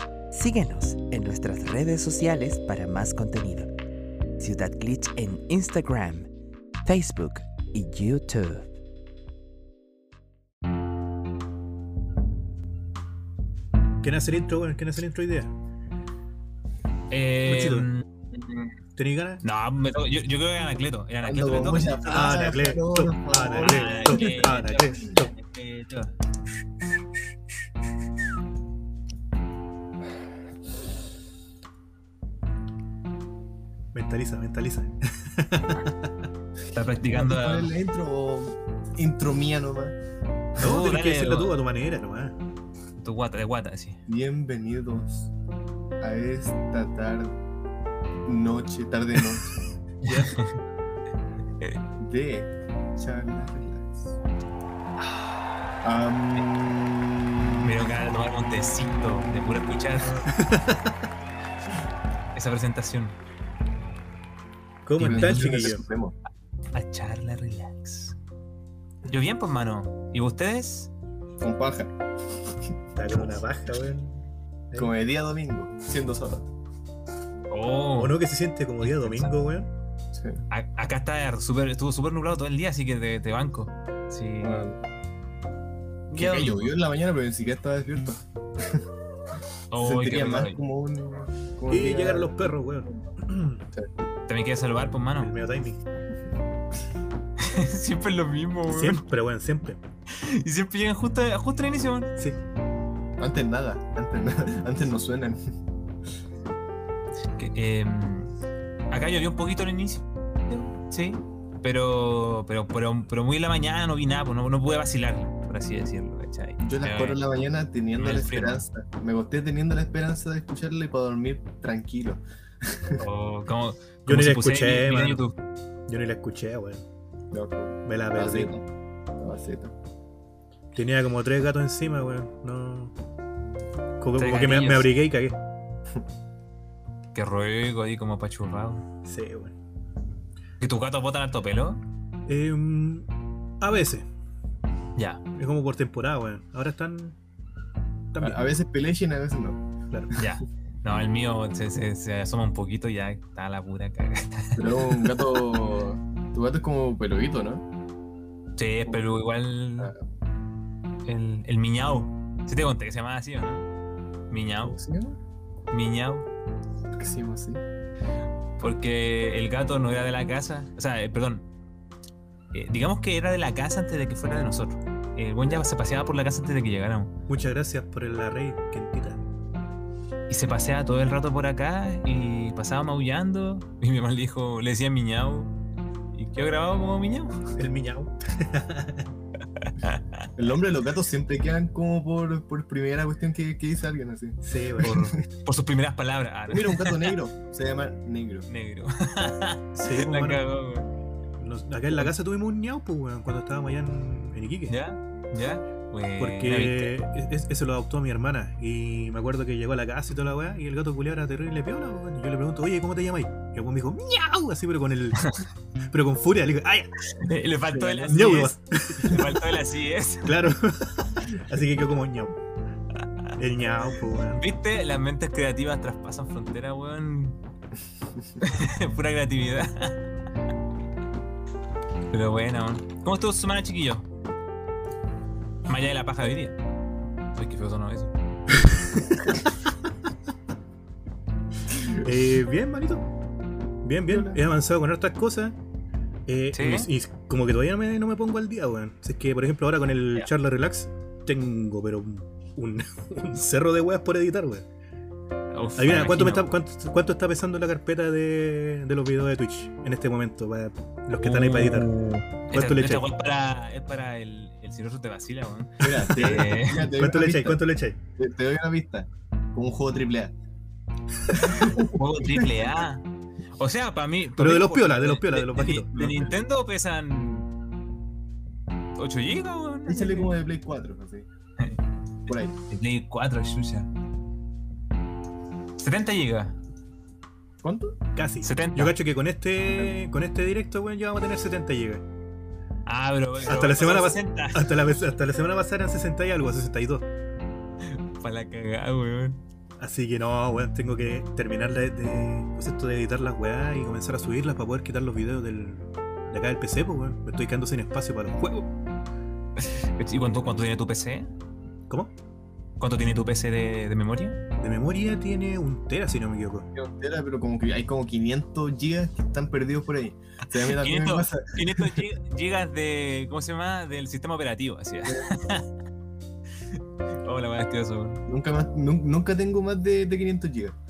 Síguenos en nuestras redes sociales para más contenido. Ciudad Glitch en Instagram, Facebook y YouTube. ¿Quién hace el intro, weón? ¿Quién hace el intro hoy día? Eh, Muchito. mm, ¿Tenéis ganas? no, me toca- yo, yo creo que Anacleto. El Anacleto me toca. Muchas Ah, gracias, Anacleto, por favor. Anacleto, Anacleto. Anacleto. Mentaliza, mentaliza. Está practicando. ¿Cuál la- es la intro o intro mía nomás? No, No, tenés que dale, decirlo weón. tú a tu manera nomás. Tu guata, de guata, sí. Bienvenidos a esta tarde, noche, tarde noche de charla relax. Am, Me dio ganas de tomar un tecito de pura escuchar. Esa presentación. ¿Cómo Dime, están, dime, chiquillos? Supremo. A charla relax. Yo bien, pues, mano. ¿Y ustedes? con paja, Está con una paja, weón. como de día domingo, siendo sábado. Oh, ¿O no que se siente como día domingo, weón? Sí. a- acá está super, estuvo súper nublado todo el día, así que te, te banco. Sí. Ah, Que Qué Ah, domingo. llovió en la mañana, pero ni siquiera estaba despierto. Oh, qué Sentiría rico. más como un. como un Y día- llegaron los perros, weón. También quieres saludar, pues, El mano. medio timing. Siempre es lo mismo, weón. Siempre, weón, siempre. Y siempre llegan justo, justo al inicio, weón. Sí. Antes nada, antes nada, antes no suenan. Que, em, acá llovió un poquito al inicio, sí, pero, pero, pero, pero muy en la mañana no vi nada, pues no, no pude vacilar, por así decirlo, ¿cachai? Yo a las Eh, 4 de la mañana teniendo me la frío. esperanza. Me acosté teniendo la esperanza de escucharla y para dormir tranquilo. o como, Yo como ni si la puse escuché, en- en mano. YouTube. Ah, Yo ni la escuché, weón. Loco. Me la perdí. Faceta. Faceta. Tenía como tres gatos encima, weón. No. Como, Tres como que me, gatillos. me abrigué y cagué. Que ruego ahí como apachurrado. Sí, weón. ¿Que tus gatos botan harto pelo? Em, a veces. Ya, Es como por temporada, weón. Ahora están. A, También. a veces pelechin, a veces no. ya. No, el mío se, se- se asoma un poquito y ya está la pura caga. Pero un gato. tu gato es como peludito, ¿no? Sí, es peludo, Ah. igual el, el miñao. ¿Sí te conté que se llama así o no? Miñao, ¿Cómo se llama? miñao. ¿Qué se llama así? Porque el gato no era de la casa. O sea, eh, perdón. Eh, digamos que era de la casa antes de que fuera de nosotros. El buen ya se paseaba por la casa antes de que llegáramos. Muchas gracias por el array, Quentita. Y se paseaba todo el rato por acá y pasaba maullando. Y mi mamá le dijo, le decía miñao. Y quedó grabado como miñao. El miñao. El nombre de los gatos siempre quedan como por, por primera cuestión que, que dice alguien así. Sí, weón. Por, por sus primeras palabras. Ah, no, Mira, un gato negro. Se llama negro. negro. Sí, La Oh, bueno, cagó, güey. nos- acá en la casa tuvimos un ñao, pues, weón, cuando estábamos allá en, en Iquique. ¿Ya? ¿Ya? Buena, ¿viste? Porque e-, es- eso lo adoptó mi hermana. Y me acuerdo que llegó a la casa y toda la weá. Y el gato culiao era terrible piola. pues, weón. Y Yo le pregunto, oye, ¿cómo te llamáis? Y el weón me dijo, miau, así, pero con el. pero con furia. Le digo, ¡ay! Le, Pues, le faltó el así ñau, es. Le faltó el así es. Claro. así que quedó como ñao. El ñao, pues, weón. ¿Viste? Las mentes creativas traspasan fronteras, weón. Pura creatividad. Pero bueno, weón. ¿Cómo estuvo su semana, chiquillo? Más allá de la paja de hoy día. Uy, qué feo sonó eso. Eh, bien, manito. Bien, bien. Hola. He avanzado con hartas cosas. Eh, ¿Sí? y, y como que todavía no me, no me pongo al día, weón. Si es que, por ejemplo, ahora con el Ya. Charla Relax, tengo, pero un, un- un cerro de weas por editar, weón. Uf, Adivina, ¿cuánto, me imagino. está, cuánto, cuánto está pesando la carpeta de, de los videos de Twitch en este momento? Para los que están ahí para editar. Esta, ¿Cuánto le esta echáis? weá es para, es para el, el cirujano te vacila, weón. Mira, te, Eh, mira, te doy ¿Cuánto una le echáis? pista, ¿Cuánto le echáis? Te, te doy una pista. Como un juego triple A. Juego triple A. O sea, para mí. pa' Pero mí, de los po- piola, de los piola, de los bajitos. De, Nintendo pesan. 8 GB, weón. Échale como de Play 4, así. Por ahí. De Play 4, chucha. 70 GB. ¿Cuánto? Casi. 70. Yo cacho que con este con este directo, weón, ya vamos a tener 70 GB. Ah, pero. pero Hasta la semana pas- 60. Hasta la, vez- hasta la semana pasada eran 60 y algo, 62. Para la cagada, weón. Así que no, weón, tengo que terminar de, de- pues esto de editar las weas y comenzar a subirlas para poder quitar los videos del, de acá del PC, pues weón. Me estoy quedando sin espacio para los juegos. ¿Y cuánto, cuánto tiene tu PC? ¿Cómo? ¿Cuánto tiene tu PC de, de memoria? De memoria tiene un tera, si no me equivoco. Qué tontera, pero como que hay como 500 gigas que están perdidos por ahí. O sea, a mí también me 500. pasa. 500 gi- gigas de. ¿Cómo se llama? Del sistema operativo, así. Oh, Hola, weón, asqueroso, weón. Nunca, más, nun- nunca tengo más de, de 500 gigas.